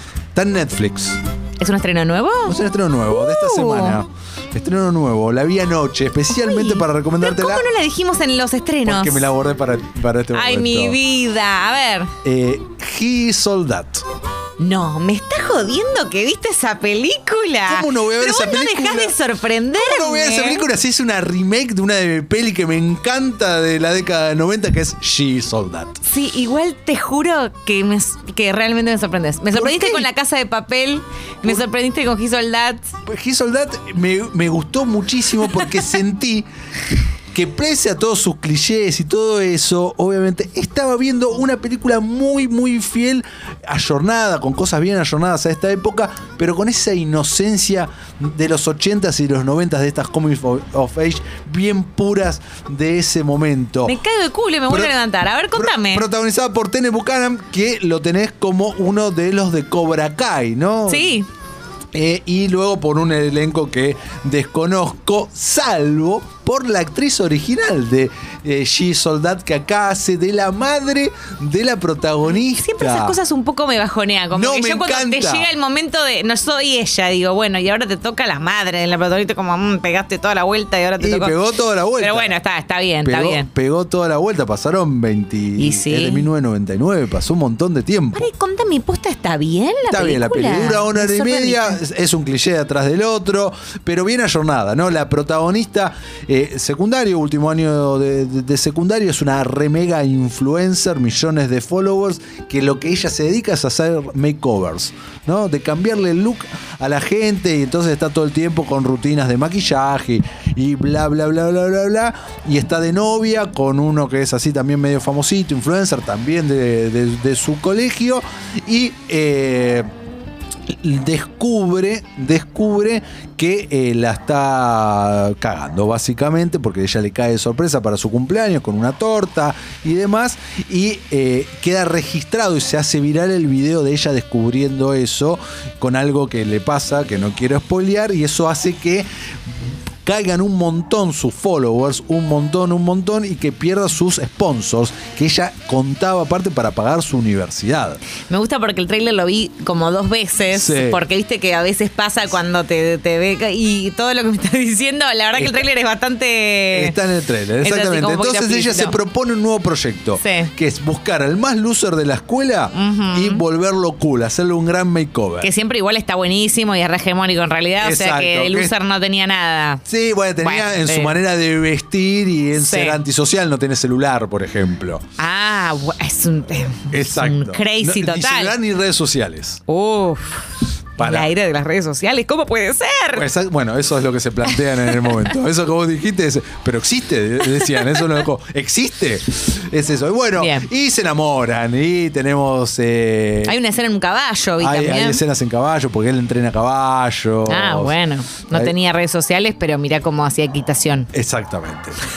Está en Netflix. ¿Es un estreno nuevo? Es un estreno nuevo, de esta Uh. semana. Estreno nuevo, la vi anoche, especialmente Uy, para recomendártela. ¿Cómo no la dijimos en los estrenos? Porque me la guardé para, para este momento. Ay, mi vida. A ver. Eh, He Soldat. No, me está jodiendo que viste esa película. ¿Cómo no voy a ver Pero esa vos película? No dejás de sorprender. No voy a esa película si es una remake de una de- peli que me encanta de la década de 90 que es She Soldat. Sí, igual te juro que, me, que realmente me sorprendes. Me sorprendiste qué? con La Casa de Papel, me sorprendiste con His Soldat. He Soldat Pues, me, me gustó muchísimo porque sentí que pese a todos sus clichés y todo eso, obviamente estaba viendo una película muy, muy fiel, ayornada, con cosas bien ayornadas a esta época, pero con esa inocencia de los 80s y los 90s de estas comics of, of age bien puras de ese momento. Me caigo de culo y me vuelvo a Pro- levantar. A ver, Pro- contame. protagonizada por Tene Buchanan, que lo tenés como uno de los de Cobra Kai, ¿no? sí. Eh, y luego por un elenco que desconozco, salvo por la actriz original de eh, She Soldat, que acá hace de la madre de la protagonista. Siempre esas cosas un poco me bajonean. Como No, que me yo cuando encanta. te llega el momento de no soy ella, digo, bueno, y ahora te toca la madre de la protagonista, como mm, pegaste toda la vuelta y ahora te Y tocó. pegó toda la vuelta. Pero bueno, está, está bien, Pegó, está bien. pegó toda la vuelta, pasaron 20. Y sí. Es de 1999, pasó un montón de tiempo. Pare, contame, ¿posta está bien la Está película? bien la peli, dura una hora Me y media, sorprendiste. es- es un cliché detrás del otro, pero bien ayornada, ¿no? La protagonista eh, secundario, último año de, de- de secundario, es una remega influencer, millones de followers, que lo que ella se dedica es a hacer makeovers, ¿no? De cambiarle el look a la gente y entonces está todo el tiempo con rutinas de maquillaje y bla, bla, bla, bla, bla, bla, y está de novia con uno que es así también medio famosito, influencer también de, de- de su colegio y... eh, descubre, descubre que eh, la está cagando, básicamente, porque ella le cae de sorpresa para su cumpleaños con una torta y demás, y eh, queda registrado y se hace viral el video de ella descubriendo eso con algo que le pasa, que no quiero spoilear, y eso hace que caigan un montón sus followers, un montón, un montón, y que pierda sus sponsors, que ella contaba aparte para pagar su universidad. Me gusta porque el tráiler lo vi como dos veces, Sí. porque viste que a veces pasa cuando te, te ve ca- y todo lo que me estás diciendo, la verdad que el Está- tráiler es bastante... Está en el trailer, Eh, es así exactamente. como un poquito Entonces ella se explícito. propone un nuevo proyecto, Sí. que es buscar al más loser de la escuela Ujú. y volverlo cool, hacerle un gran makeover. Que siempre igual está buenísimo y es re hegemónico en realidad, o sea Exacto, que el que- loser no tenía nada. Sí, bueno, tenía Bueno, en su eh. manera de vestir y en Sí. ser antisocial, no tiene celular, por ejemplo. Ah, bu- es un, es un Exacto. crazy No, Ni celular total. ni redes sociales. Uf, Para. el aire de las redes sociales, ¿cómo puede ser? Pues, ah, Bueno, eso es lo que se plantean en el momento. Eso que vos dijiste es, pero existe, de- decían, eso es lo loco. ¿Existe? Es eso. Y bueno, Bien. y se enamoran, y tenemos. eh, Hay una escena en un caballo, vi Hay, hay también. escenas en caballo, porque él entrena caballo. Ah, bueno. No tenía redes sociales, pero mirá cómo hacía equitación. Exactamente.